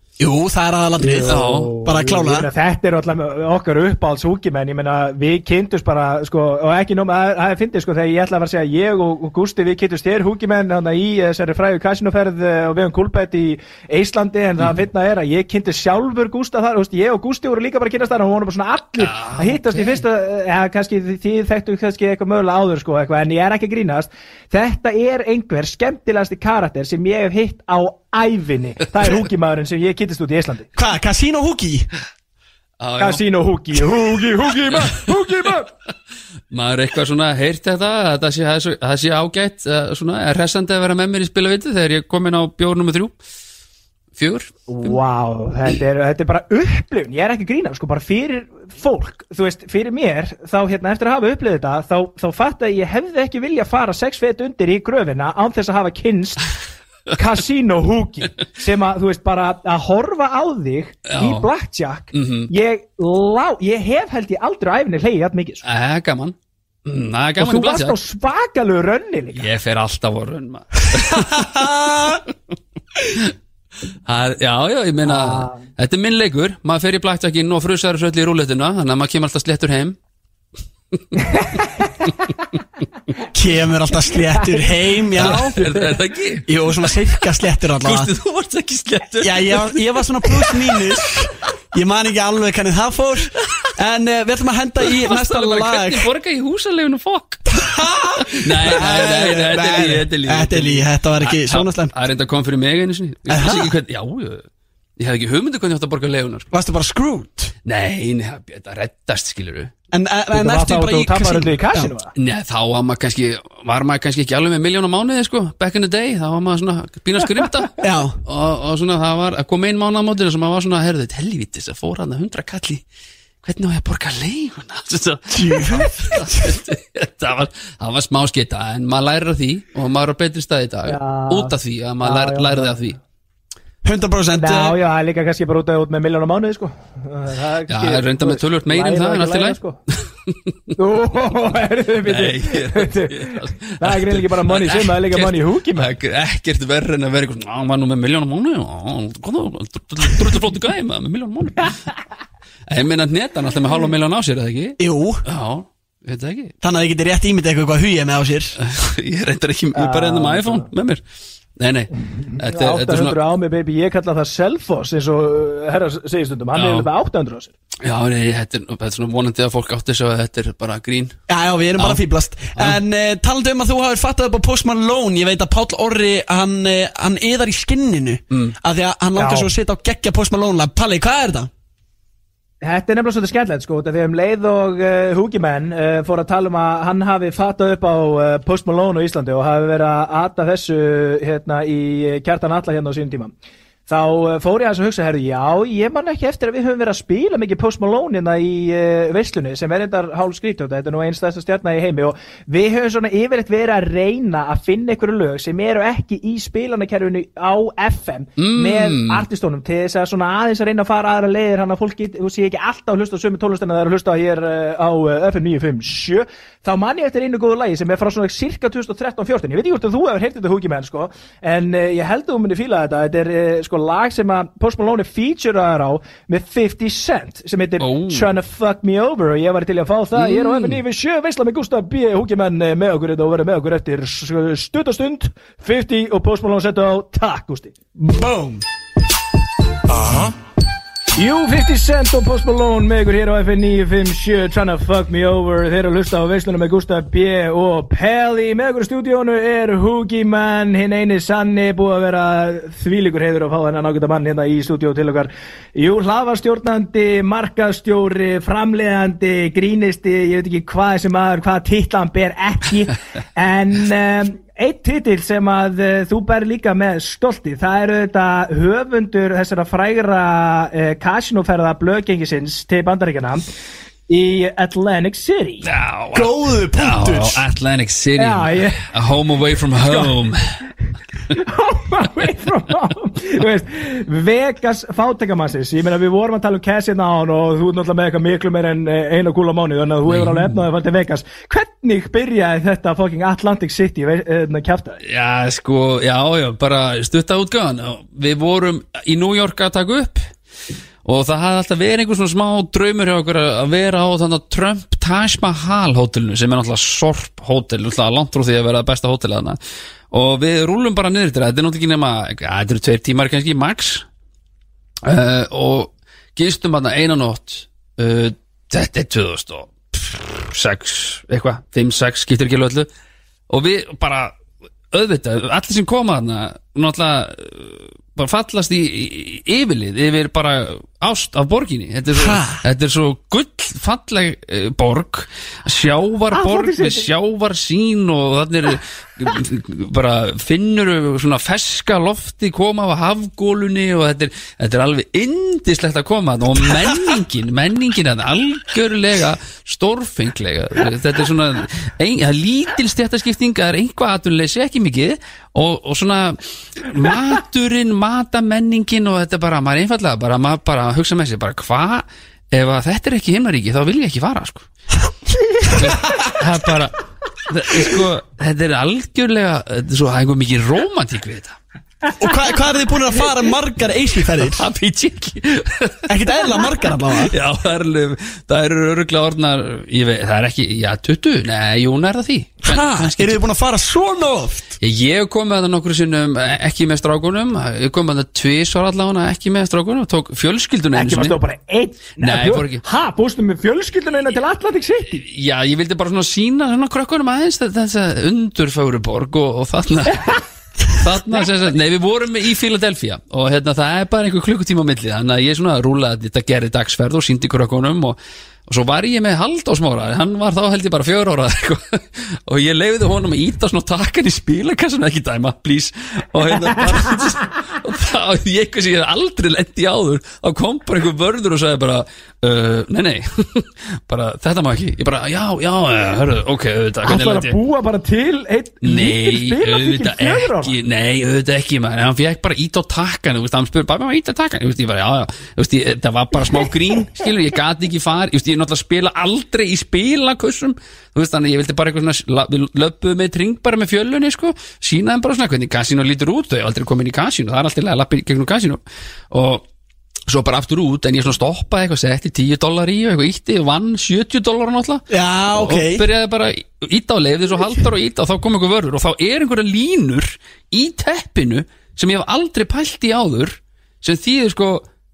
Jú, það er aðalandrið Já. Bara klála Þetta er alltaf okkar uppáhalds húkimenn Ég meina við kynntumst bara sko, og ekki nóma, það er fyndið sko þegar ég ætla að vera að segja ég og, Gústi við kynntumst þér húkimenn í þessari fræðu kasinoferð eh, og við höfum kúlbett í Íslandi en það finna er að ég kynnti sjálfur Gústa þar, veist, ég og Gústi voru líka bara að kynnast þar og var bara svona allir að hittast í fyrsta, ja, kannski því þekktu kannski eitthvað mögulega áður sko eitthvað, en ég er ekki grínast. Þetta er einhver skemmtilegasti karakter sem ég hef hitt á ævinni. Það er húkimaðurinn sem ég kittist út í Íslandi Hvað, Casino? Já, já. Casino húki, húki, húki maður, húki maður maður er eitthvað svona heyrt þetta að það sé, það sé, ágætt svona, er hressandi að vera með mér í spilaviti þegar ég kom inn á bjór nummer þrjú fjögur Vá, þetta er, þetta er bara upplifun, ég er ekki grína, sko, bara fyrir fólk, þú veist, fyrir mér, þá hérna eftir að hafa upplifið þetta, þá, þá fatt að ég hefði ekki vilja fara sex fet undir í gröfina án þess að hafa kynst Casino Hookie sem að, þú veist, bara að horfa á þig í Já. Blackjack Mhm. ég, lá, ég hef held ég aldrei á æfinni hleyið jafn mikið, sko. Það er gaman Mm, og þú í varst á blaðsjá svakalegu rönni líka Ég fer alltaf á er- Já, já, ég meina Ah. Þetta er minn leikur, maður fer í blackjackinn og frusar svo í rúletina, þannig að maður kemur alltaf sléttur heim Kemur alltaf sléttur heim, já. Er, er það ekki? Jú, svona sirka sléttur allavega. Gústi, þú varst ekki sléttur. Já, ég, ég var svona plus mínus. Ég man ekki alveg hvernig það fór. En uh, við ætlum að henda í næsta lag. Hvernig borga í húsalegunum fokk? Nei, nei, nei, þetta er líð, þetta er líð Þetta var ekki svona slæmt. Það er enda kom fyrir mig einu sinni. Já, ég- ég hef ekki hugmyndu hvernig ég átt að borga legunar Varstu bara screwed? Nei, nei, þetta reddast, skilur En, en, Þú en var ertu bara í kasínu? kassinu Nei, þá var maður kannski Var maður kannski ekki alveg með miljón á mánuði, sko Back in the day, þá var maður svona Bína skrimta Já, og, og svona það var að koma einn mánu á mótinu sem maður var svona, herðu, þetta helvítis að fór hann að hundra kalli hvernig á ég að borga leiguna? Svo- það var, það var smá skita en maður lærir af því og maður er á betri stað í dag Já. út af því að maður Já, lær, já, lærði já. af því 100% Já, já, það er líka kannski bara út, út með miljón á mánuði, sko. Það Já, það er reynda með tölvöld meira en það, en allt í lagi. sko. Ú, herðu, byrju. Nei, ég- Það er greinlega ekki bara money sem, það er líka money húki með Það er ekkert verður en að vera eitthvað, "Á, hann var nú með miljón á mánu drullu flóttu gæði með miljón á mánu ég meina netan alltaf með hálfa miljón á sér, eða ekki? Jú, Já, ég veit það ekki. Þannig að þið getur rétt ímyndið eitthvað hvað hugið með á sér. Ég reyndar ekki, ég bara reyndar með iPhone með mér Nei, nei, þetta, er- þetta er 800 svona á mig, baby, ég kalla það Selfoss eins og uh, herra segir stundum, hann Já. er alveg 800 á sér Já, nei, þetta er, þetta er svona vonandi að fólk átti svo að þetta er bara grín Já, já, við erum bara Já. fýblast En uh, talandi um að þú hafur fattað upp á Post Malone Ég veit að Páll Orri, hann, uh, hann eðar í skinninu mm. Af því að hann langar Já. svo að setja á geggja Post Malone Palli, hvað er þetta? Þetta er nefnilega svolítið skemmtilegt sko, þegar um leið og uh, Húkimenn uh, fór að tala um að hann hafi fattað upp á uh, Post Malone á Íslandi og hafi verið að ata þessu hérna í kjartan alla hérna á sínum tíma. Þá uh, fór ég aðeins að hugsa, herru, já, ég man ekki eftir að við höfum verið að spila mikið Post Malone hérna í uh, veislunni sem er endar hálf skrítjóta, þetta er nú einn stærsta stjarnar í heimi og við höfum svona yfirleitt verið að reyna að finna einhverju lög sem eru ekki í spilanakerfinu á FM með artistónum til þess að svona aðeins að reyna að fara aðra leiðir hann að fólk get, þú sé ekki alltaf að hlusta á sömu tónlistina það er að hlusta hér uh, á FM 957 þá man ég eftir einu góðu lagi sem er frá svona cirka 2013-14 ég veit ekki hvort að þú hefur heyrt þetta húki menn sko en uh, ég held að þú myndi fíla þetta. Þetta er uh, sko lag sem að Post Malone featureaður á með 50 Cent sem heitir Ó. Tryna Fuck Me Over og ég var til að fá það. Ég er á FM 957 veistla með Gustaf B. húki menn uh, með okkur þetta og verið með okkur eftir stutastund 50 og Post Malone setja á takk Gusti Boom Jú, 50 Cent og Post Malone með ykkur hér á FN 957 Tryna fuck me over. Þeir eru að hlusta á veislunum með Gustaf B og Pelli. Með ykkur í stúdíónu er Hoogie Man Hinn eini sanni búið að vera þvílíkur heiður að fá þennan ágæta mann hérna í stúdíó til okkar. Jú, hlafastjórnandi, markastjóri, framleiðandi, grínisti Ég veit ekki hvað þessi maður, hvað titla hann ber ekki. En um, Eitt titill sem að uh, þú bæri líka með stolti, það eru þetta höfundur þessara frægra uh, kasinoferða blöðgengisins til bandaríkjana í Atlantic City. Já, Góðu punktur Já, Atlantic City Já, ég- A home away from home Away from home. Þú veist, Vegas fátækamannsins, ég meina við vorum að tala um Cassina á hann og þú er náttúrulega með eitthvað miklu meir en eh, eina kúla mánu þannig að þú hefur alveg efnaði að fara til Vegas. Hvernig byrjaði þetta fucking Atlantic City uh, kjaftaði? Já, sko, já, já, bara stutta útgáðan Við vorum í New York að taka upp og það hafði alltaf verið einhver svona smá draumur hjá okkur að vera á þannig að Trump Taj Mahal hótelinu sem er náttúrulega sorp hótel, náttúrulega langt frá því að vera besta hótel þarna. Og við rúlum bara niður til það, þetta er náttúrulega ekki nema þetta eru tveir tímar kannski, max. Uh, og gistum þarna eina nótt uh, þetta er 2006 eitthvað, 5-6 skiptir ekki öllu. Og við bara auðvitað, allir sem koma þarna náttúrulega uh, bara fallast í, í yfirlið yfir bara ást af borginni. Þetta er svo, þetta er svo gull falleg uh, borg. Sjávarborg Atlantic með City. sjávar sín og þannig er bara finnur svona feska lofti koma af hafgólunni og þetta er, þetta er alveg indislegt að koma þarna. Og menningin, menningin er algjörlega stórfenglega. Þetta er svona ein, það er lítil stjættaskipting, það er einhvað aðtunleysi ekki mikið. Og, og svona maturinn, matamenningin og þetta er bara, maður er einfallega bara, maður bara hugsa með sér, bara hvað ef að þetta er ekki himnaríki, þá vil ég ekki fara sko. Það er bara það, sko, þetta er algjörlega þetta er svo, það er einhver mikið rómantík við þetta Og hvað hva er þið búin að fara margar býtt ég ekki. Ekkert eðla margar allavega. Já, það er, eru öruglega orðnar veit, það er ekki, já, 20 nei, jú, nær það því. Hæ, Kannski eru þið búin að fara svona oft? Ég, ég kom með það nokkru sinnum eh, ekki með strákunum, ég kom með það tvisvar allavega ekki með strákunum, tók fjölskylduna einu Ekki var sinni. stóð bara einn? Nei, fór ekki. Ha, bústu með fjölskylduna eina til Atlantic City? Já, ég vildi bara svona sína svona að þarna sagt, nei við vorum í Philadelphia og hérna það er bara einhver klukkutíma á milli þannig að ég svona rúlaði þetta gerði dagsferð og síndi krökkunum og, og svo var ég með hald á smára, hann var þá held ég bara fjör ára og ég leiði honum að íta svona takkan í spilakassun ekki dæma, please. Og hérna bara, og þá ég eitthvað sem ég aldrei lendi áður þá kom bara einhver vörður og sagði bara uh, nei nei. Bara þetta má ekki, ég bara já já, hörru, ok, auðvitað Hann hvernig var lendi að ég? búa bara til einn Nei, lítil auðvitað fjögur ára. ekki Nei, auðvitað ekki maður. Hann fekk bara ít á veist, Hann spurði bara, maður ít á takkan Ég veist, ég bara, já, já. Þú veist, ég, Það var bara smá grín Skilur, ég gati ekki far Ég veist, ég náttúrulega spila aldrei í spilakussum Þú veist, þannig ég vildi bara eitthvað svona Við löpuðu með tring bara með fjölunni, sko. Sýnaðum bara svona hvernig kasino lítur út. Þau hef aldrei komin í kasino Það er alltaf í gegnum kasino Og svo bara aftur út En ég svona stoppaði eitthvað Setti 10 dólar í og eitthvað ítti Vann 70 dólar náttúrulega. Já, ok. og byrjaði bara íta á leið svo haldar og íta og þá kom einhver vörður og þá er einhverja línur í teppinu sem ég hef aldrei pælt í áður sem þýðir sko